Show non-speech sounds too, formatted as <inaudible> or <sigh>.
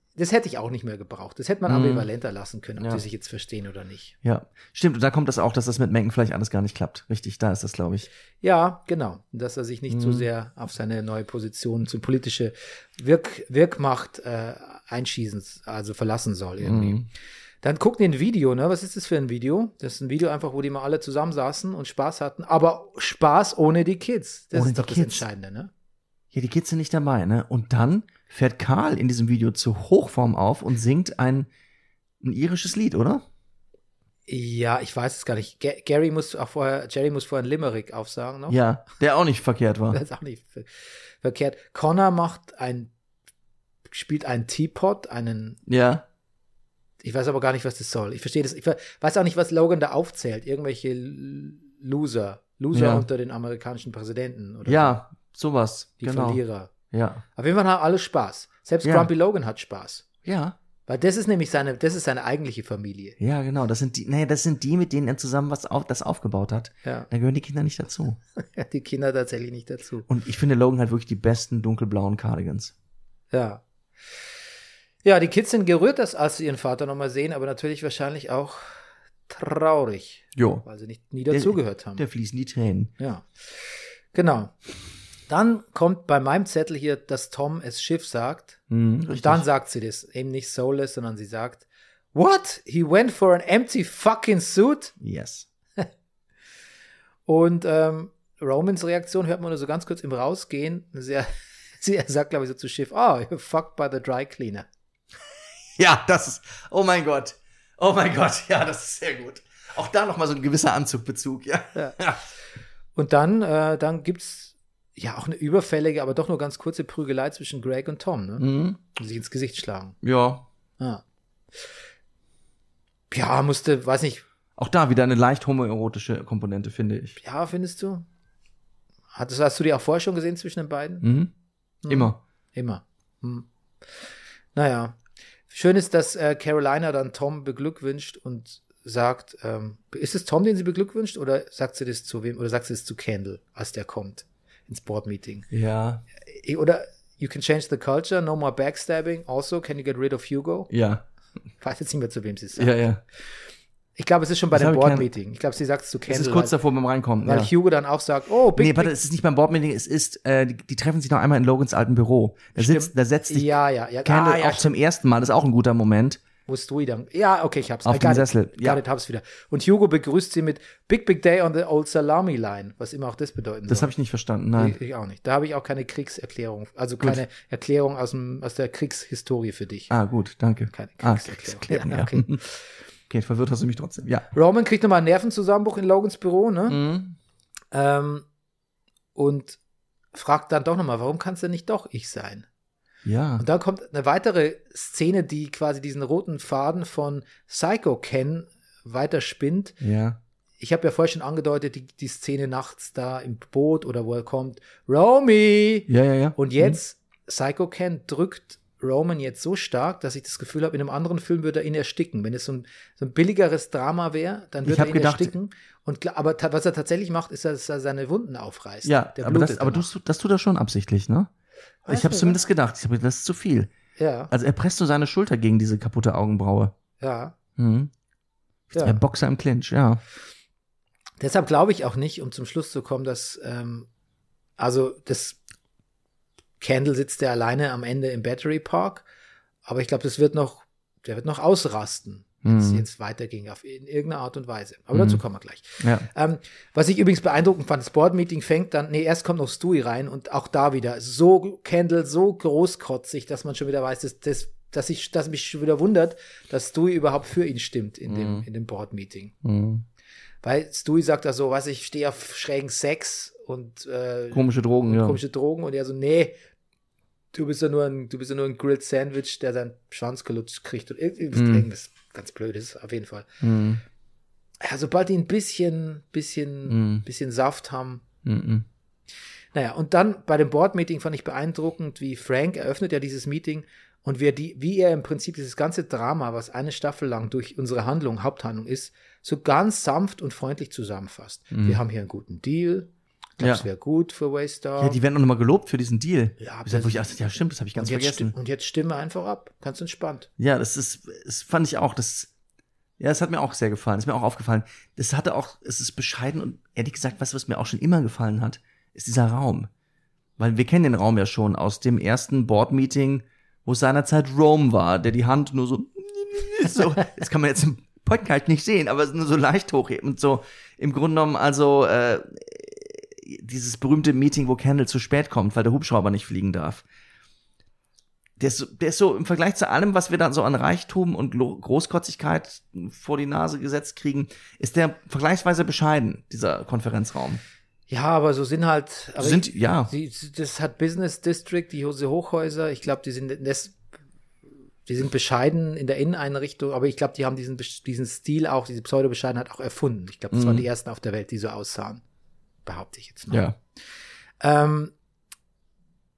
das hätte ich auch nicht mehr gebraucht. Das hätte man Mhm. ambivalenter lassen können, ob Ja. die sich jetzt verstehen oder nicht. ja, ja. Stimmt, und da kommt das auch, dass das mit Mengen vielleicht alles gar nicht klappt. Richtig, da ist das, glaube ich. Ja, genau. Dass er sich nicht zu Mhm. sehr auf seine neue Position, zu politische Wirk Wirkmacht äh, einschießen, also verlassen soll irgendwie. Mhm. Dann gucken die ein Video, ne? Was ist das für ein Video? Das ist ein Video einfach, wo die mal alle zusammensaßen und Spaß hatten, aber Spaß ohne die Kids. Das Ohne ist die doch das Kids. Entscheidende, ne? Ja, die Kids sind nicht dabei, ne? Und dann fährt Karl in diesem Video zur Hochform auf und singt ein, ein irisches Lied, oder? Ja, ich weiß es gar nicht. Ge- Gary muss auch vorher, Jerry muss vorher ein Limerick aufsagen <laughs> noch. <laughs> Ja, der auch nicht verkehrt war. Das ist auch nicht ver verkehrt. Connor macht ein spielt einen Teapot, einen. Ja. Ich weiß aber gar nicht, was das soll. Ich verstehe das. Ich ver- weiß auch nicht, was Logan da aufzählt. Irgendwelche L- Loser. Loser Ja. unter den amerikanischen Präsidenten oder Ja, sowas. so. die genau. Verlierer. Ja. Auf jeden Fall haben alle Spaß. Selbst Ja. Grumpy Logan hat Spaß. Ja. Weil das ist nämlich seine, das ist seine eigentliche Familie. Ja, genau. Das sind die, nee, das sind die, mit denen er zusammen was auf, das aufgebaut hat. Ja. Da gehören die Kinder nicht dazu. Die Kinder tatsächlich nicht dazu. Und ich finde Logan hat wirklich die besten dunkelblauen Cardigans. Ja. Ja, die Kids sind gerührt, dass, als sie ihren Vater nochmal sehen, aber natürlich wahrscheinlich auch traurig, Jo. weil sie nicht, nie Der- dazugehört haben. Da fließen die Tränen. Ja. Genau. Dann kommt bei meinem Zettel hier, dass Tom es Schiff sagt. Mhm, Und dann sagt sie das. Eben nicht soulless, sondern sie sagt, What? He went for an empty fucking suit? Yes. Und ähm, Romans Reaktion hört man nur so ganz kurz im Rausgehen. Sie, <laughs> sie sagt, glaube ich, so zu Schiff, oh, you're fucked by the dry cleaner. Ja, das ist. Oh mein Gott. Oh mein Gott. Ja, das ist sehr gut. Auch da nochmal so ein gewisser Anzugbezug, ja. Ja. Ja. Und dann, äh, dann gibt's ja auch eine überfällige, aber doch nur ganz kurze Prügelei zwischen Greg und Tom, ne? Mhm. Die sich ins Gesicht schlagen. ja. Ja. ja, musste, weiß nicht, Auch da wieder eine leicht homoerotische Komponente, finde ich. ja, findest du? Hattest, hast du die auch vorher schon gesehen zwischen den beiden? Mhm. Mhm. Immer. Immer. Hm. Naja. Schön ist, dass äh, Carolina dann Tom beglückwünscht und sagt, ähm, ist es Tom, den sie beglückwünscht, oder sagt sie das zu wem, oder sagt sie es zu Candle, als der kommt ins Board-Meeting? Ja. Eh, Oder you can change the culture, no more backstabbing, also can you get rid of Hugo? Ja. Weiß jetzt nicht mehr, zu wem sie es sagt. Ja, ja. Ich glaube, es ist schon bei Das dem habe ich Board-Meeting. Ich glaube, sie sagt es zu Es Candle, ist kurz weil, davor beim Reinkommen. halt. weil ja. Hugo dann auch sagt, oh, Big, nee, warte, Big es ist nicht beim Boardmeeting, es ist, äh, die, die treffen sich noch einmal in Logans altem Büro. Da, sitzt, da setzt sich ja, ja, ja, Candle ah, ja, auch zum ersten Mal, das ist auch ein guter Moment. Wo ist Dewey dann? Ja, okay, ich hab's. Auf I dem got it. Sessel, Got ja. it, hab's wieder. Und Hugo begrüßt sie mit Big Big Day on the Old Salami Line, was immer auch das bedeuten Das soll. habe ich nicht verstanden, nein. ich, ich auch nicht. Da habe ich auch keine Kriegserklärung, also keine Erklärung aus, dem, aus der Kriegshistorie für dich. Ah, gut, danke. Keine ah, Kriegserklärung. Kriegserklärung, Ja, ja. okay. <laughs> Okay. verwirrt hast du mich trotzdem, ja. Roman kriegt nochmal einen Nervenzusammenbruch in Logans Büro, ne? Mhm. Ähm, und fragt dann doch nochmal, warum kannst du nicht doch ich sein? Ja. Und dann kommt eine weitere Szene, die quasi diesen roten Faden von Psycho Ken weiterspinnt. Ja. ich habe ja vorher schon angedeutet, die, die Szene nachts da im Boot oder wo er kommt, Romy! Ja, ja, ja. Und jetzt, Psycho Ken drückt Roman jetzt so stark, dass ich das Gefühl habe, in einem anderen Film würde er ihn ersticken. Wenn es so ein, so ein billigeres Drama wäre, dann würde Ich er hab ihn gedacht- ersticken. Und, klar- aber ta- was er tatsächlich macht, ist, dass er seine Wunden aufreißt. Ja, Der aber, das, blutet aber du, danach. das tut er schon absichtlich, ne? Weiß ich habe nicht, zumindest gedacht, ich hab, gedacht, das ist zu viel. Ja, Also er presst so seine Schulter gegen diese kaputte Augenbraue. ja. Mhm. ja. Der Boxer im Clinch, ja. Deshalb glaube ich auch nicht, um zum Schluss zu kommen, dass ähm, also das Candle sitzt ja alleine am Ende im Battery Park, aber ich glaube, das wird noch, der wird noch ausrasten, wenn es Mhm. jetzt weiterging auf in irgendeine Art und Weise. Aber Mhm. dazu kommen wir gleich. Ja. Ähm, was ich übrigens beeindruckend fand, das Board-Meeting fängt dann, nee, erst kommt noch Stewie rein und auch da wieder so Candle so großkotzig, dass man schon wieder weiß, dass, dass, dass ich, dass mich schon wieder wundert, dass Stewie überhaupt für ihn stimmt in dem, Mhm. in dem Board-Meeting. Mhm. Weil Stewie sagt da so, was ich stehe auf schrägen Sex und äh, Komische Drogen, ja. komische Drogen und er so, nee, du bist ja nur ein, du bist ja nur ein Grilled Sandwich, der seinen Schwanz gelutscht kriegt und irg- irgendwas, Mhm. irgendwas ganz Blödes, auf jeden Fall. Mhm. Ja, sobald die ein bisschen, bisschen, Mhm. bisschen Saft haben. Mhm. Naja, und dann bei dem Board-Meeting fand ich beeindruckend, wie Frank eröffnet ja dieses Meeting und wie er, die, wie er im Prinzip dieses ganze Drama, was eine Staffel lang durch unsere Handlung, Haupthandlung ist, so ganz sanft und freundlich zusammenfasst. Mhm. Wir haben hier einen guten Deal. Ich glaube, Ja. es wäre gut für Waystar. Ja, die werden auch nochmal gelobt für diesen Deal. Ja, Ja, aber ich sag, das- wo ich, ach, ja stimmt, das habe ich ganz und, jetzt vergessen. stimme, und jetzt stimme einfach ab. Ganz entspannt. Ja, das ist, das fand ich auch, das, ja, das hat mir auch sehr gefallen, ist mir auch aufgefallen. Das hatte auch, es ist bescheiden und ehrlich gesagt, was, was mir auch schon immer gefallen hat, ist dieser Raum. Weil wir kennen den Raum ja schon aus dem ersten Board-Meeting, wo es seinerzeit Rome war, der die Hand nur so, <laughs> so, das kann man jetzt im Podcast nicht sehen, aber nur so leicht hochheben und so. Im Grunde genommen, also, äh, dieses berühmte Meeting, wo Candle zu spät kommt, weil der Hubschrauber nicht fliegen darf der ist, so- der ist so im Vergleich zu allem, was wir dann so an Reichtum und Glo- Großkotzigkeit vor die Nase gesetzt kriegen, ist der vergleichsweise bescheiden, dieser Konferenzraum. Ja, aber so sind halt. Aber Sind, ich, ja. Sie, das hat Business District, die Hose Hochhäuser. Ich glaube, die sind das Die sind bescheiden in der Inneneinrichtung, aber ich glaube, die haben diesen, Besch- diesen Stil auch, diese Pseudo-Bescheidenheit auch erfunden. Ich glaube, das Mhm. waren die ersten auf der Welt, die so aussahen. Behaupte ich jetzt mal. Ja. Ähm,